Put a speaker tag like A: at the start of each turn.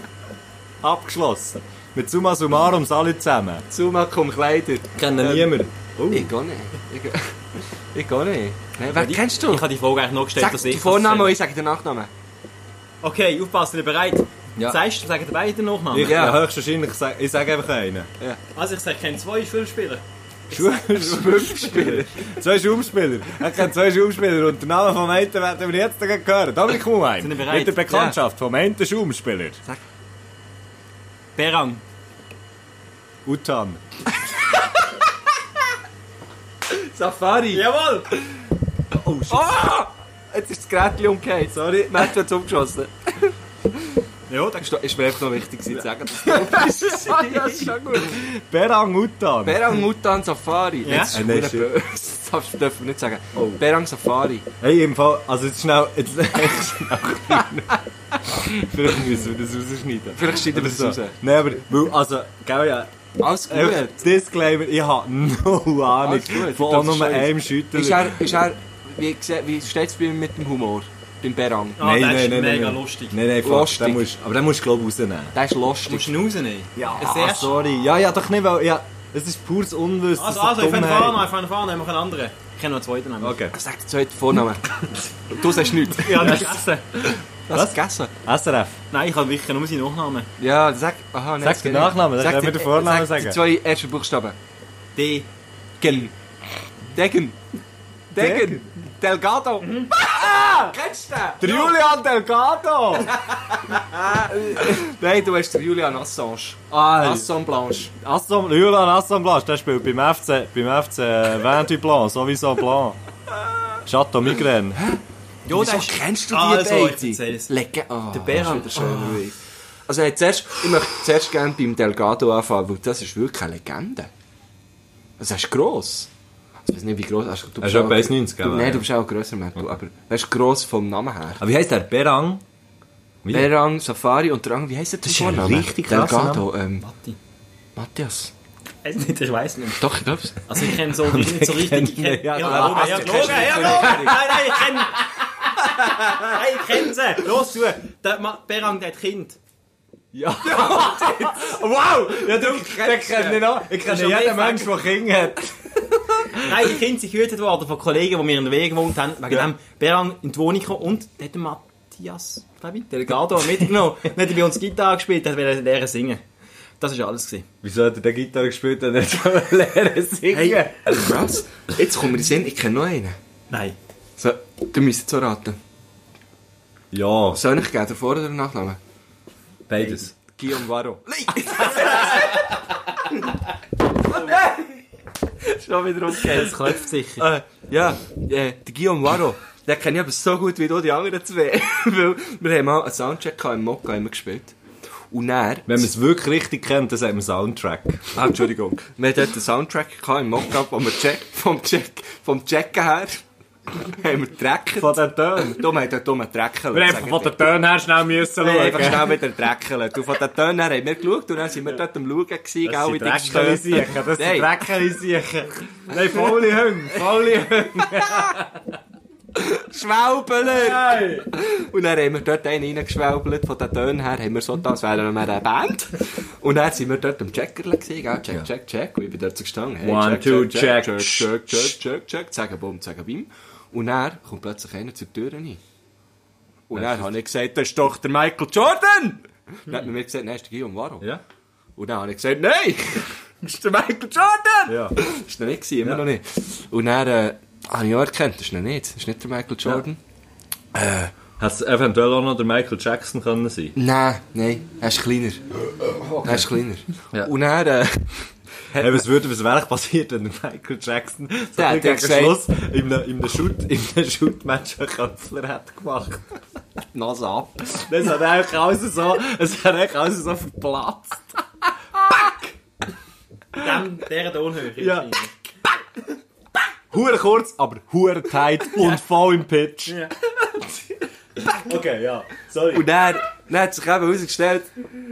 A: Abgeschlossen. Mit Summa summarum alle zusammen.
B: Summa cum Kleider.
A: Kennen
B: Ähm,
A: niemand. Oh.
B: Ich gar nicht. Ich, ich gar nicht. Hey, wer
C: Die-
B: kennst du?
C: Ich habe die Frage eigentlich noch gestellt,
B: Sag
C: dass
B: den
C: ich...
B: Vornamen und ich sage den Nachnamen.
C: Okay, aufpassen, ihr bereit?
B: Ja.
C: Sagst du, sagen beide den Nachnamen?
A: Ich
B: Ja.
A: ja. höchstwahrscheinlich sag, ich sage einfach einen.
C: Also ich sage, ich kenne zwei Schulspieler.
A: Schwimmspieler. zwei Schwimmspieler. Er kennt zwei Schwimmspieler und den Namen vom einen werden wir jetzt gerade hören. Dominik Muheim.
C: Sind wir bereit?
A: Mit der Bekanntschaft vom einen Schwimmspieler.
C: Berang.
A: Utan.
B: Safari.
C: Jawohl!
B: Ah! Jetzt ist das Gerät umgekehrt. Sorry, Matt hat es umgeschossen.
C: Ja, dann
B: Ist, ist mir einfach noch wichtig, gewesen, zu sagen, dass das ah, ja, ist schon gut.
A: Berang Utan.
B: Berang Mutan Safari.
C: Ja.
B: Jetzt
A: Äh,
B: ist
A: nein,
B: es
A: shit.
B: böse. Das dürfen wir nicht sagen. Berang Safari.
A: Hey, im Fall, also jetzt schnell, jetzt jetzt schnell rein. Vielleicht müssen wir das rausschneiden.
B: Vielleicht schneiden
A: Oder
B: wir das
A: so.
B: raus.
A: Nein, aber, weil, also, gell, ja,
B: Alles gut.
A: einfach Disclaimer, ich habe null Ahnung
B: Alles gut,
A: von
B: das
A: auch
B: ist
A: nur
B: scheiße.
A: einem Schüttel.
B: Ist er, ist er, wie, gse- wie steht es bei ihm mit dem Humor? Beim Berang?
C: Ah, der ist mega lustig.
A: Nein, nein, fuck,
B: Lustig.
A: den musst, aber den musst du, glaube ich, rausnehmen.
B: Der ist lustig.
C: musst du ihn rausnehmen.
A: Ja,
C: Das erste-
A: sorry. Ja, ja, doch nicht, weil, ja, es ist pures Unwissen.
C: Also,
A: so
C: also, ich fange
A: Dummheit.
C: vorne, ich fange vorne, ich mache einen anderen. Ich kenne noch einen zweiten Namen.
A: Okay.
B: Sag den zweiten Vornamen. Du sagst nichts.
C: Ich habe ihn vergessen.
B: Hast du gegessen?
A: SRF.
C: Nein, ich habe wirklich nur seinen Nachnamen.
B: Ja, sag... Aha, nein,
A: Sag
B: das
A: den
B: geht nicht.
A: Nachnamen, dann können wir
B: die-
A: den Vornamen
B: sag die
A: sagen.
B: zwei ersten Buchstaben.
C: D.
B: Degen. Degen. Degen.
A: Degen.
B: Delgado. Ah! Kennst du
A: Der
B: den?
A: Julian Delgado!
B: Nein, du hast den Julian Assange.
A: Ah,
B: Assange Blanche.
A: Assam, Julian Assemblage, der spielt beim FC, beim FC Vinti Blanc, sowieso Blanc. Chateau Migraine.
C: Ja, der
B: Wieso kennst
A: Ah,
B: du die
C: also,
B: beiden?
C: jetzt erzähl es.
B: Lecker. Oh, der
C: Berang.
B: Ist wieder schön ruhig. Also, hey, zuerst, ich möchte zuerst gerne beim Delgado anfangen, weil das ist wirklich eine Legende. Also, er ist gross. Also, ich weiß nicht, wie gross. Also, du
A: Er ist
B: auch-
A: etwa 1,90,
B: du-
A: aber,
B: Nein,
A: ja. Ah,
B: du bist auch grösser, Matt, du, aber er ist gross vom Namen her.
A: Aber wie heisst der? Berang? Wie?
B: Berang, Safari und Drang, wie heisst der
A: ist ein
B: Vorname?
A: richtig krasser
B: Delgado, ähm,
C: Matti.
B: Matthias.
C: Ich weiß nicht, ich weiß nicht.
B: Doch, ich glaub's.
C: Also, ich kenne so nicht so richtig. Ich kenne.
A: Ja,
C: Ja,
A: klar.
C: Logan, ja,
B: Du
C: Logan,
B: kennst ihn
C: ja, Logan! Nein, nein, ich kenne. Nein, ich kenne sie. Los, du. Der Ma- Berang, der hat Kind.
A: Wow! Ja, du, ich kenne
B: kennst
A: ihn auch. Ich kenne
C: schon
A: jeden
C: mehr
A: Mensch, der Kinder hat.
C: Nein, die Kinder sind gehütet worden von Kollegen, die mir in der Wege gewohnt haben. Wegen dem Berang in die Wohnung gekommen und der hat den Matthias, glaube ich, Delgado mitgenommen. Dann hat er bei uns Gitarre gespielt, hat wollte lernen singen. Das war alles. Gewesen.
A: Wieso hat er den Gitarre gespielt und nicht so lernen singen?
B: Hey, was? Jetzt kommt mir in den Sinn, ich kenne noch einen.
C: Nein.
B: So, du müsst so raten.
A: Ja,
B: Soll ich geben, der Vor- oder der Nachname?
A: beides.
B: Guillaume Varro. Nein! Schon wieder umgekehrt.
C: Das klopft sicher.
B: Äh, ja, äh, der Guillaume Varro. Den kenne ich aber so gut wie du die anderen zwei. Weil wir haben mal einen Soundcheck gehabt im Mokka immer gespielt. Und dann...
A: Wenn man es wirklich richtig kennt, dann sagt man Soundtrack.
B: Ah, Entschuldigung. Wir hatten dort einen Soundtrack gehabt im Mockup, wo wir check, vom, check, vom Checken her haben wir Drecken.
A: Von den Tönen.
B: Dumm, hat dort dumme Dreckeln.
A: Wir haben von den Tönen her schnell müssen
B: Wir haben einfach
A: schauen.
B: schnell wieder Dreckeln. Du, von den Tönen her haben wir geschaut und dann sind wir dort am Schauen gewesen,
A: Das
B: gell, in
A: sind
B: die Gestörten.
A: Dreckeli-Siechen, das sind
B: Nein.
A: Dreckeli-Siechen. Nein, faule Hunde, faule Hunde.
B: Schwäubeler!
A: Nein.
B: Und dann haben wir dort einen reingeschwäubelt, von den Tönen her haben wir so getan, als wären wir eine Band. Und dann sind wir dort am Checkerle gewesen, gell, check, check, check. Und ich bin dort so gestanden, hey,
A: One,
B: check,
A: two,
B: check,
A: check.
B: check, check, check, check, check, check, zack, boom, zack, bim. Und dann kommt plötzlich einer zur Tür rein. Und dann habe ich gesagt, das ist doch der Michael Jordan! Dann hat man mir gesagt, nein, ist der Guillaume Varro.
A: Ja.
B: Und dann habe ich gesagt, nein! Das ist der Michael Jordan!
A: Ja.
B: Ist noch nicht gewesen, immer noch nicht. Und dann, äh, habe ich auch erkannt, das ist noch nicht, das ist nicht der Michael Jordan.
A: Hätte es eventuell auch noch der Michael Jackson können sein
B: Nein, nein, er ist kleiner. Er ist kleiner. Und dann, äh,
A: Hey, was würde, was wäre passiert, wenn der Michael Jackson so
B: Der
A: ja,
B: hat ja
A: gegen
B: gesagt-
A: Schluss in einem, in einem Shoot, in einem Shoot-Match einen Kanzler hat gemacht?
B: die Nase ab.
A: Das hat eigentlich alles so, es hat eigentlich alles so verplatzt.
C: Dem, der Tonhöhe.
A: Ja. Hure kurz, aber hure tight und voll im Pitch. Okay, ja. Sorry.
B: Und dann, dann hat sich eben herausgestellt,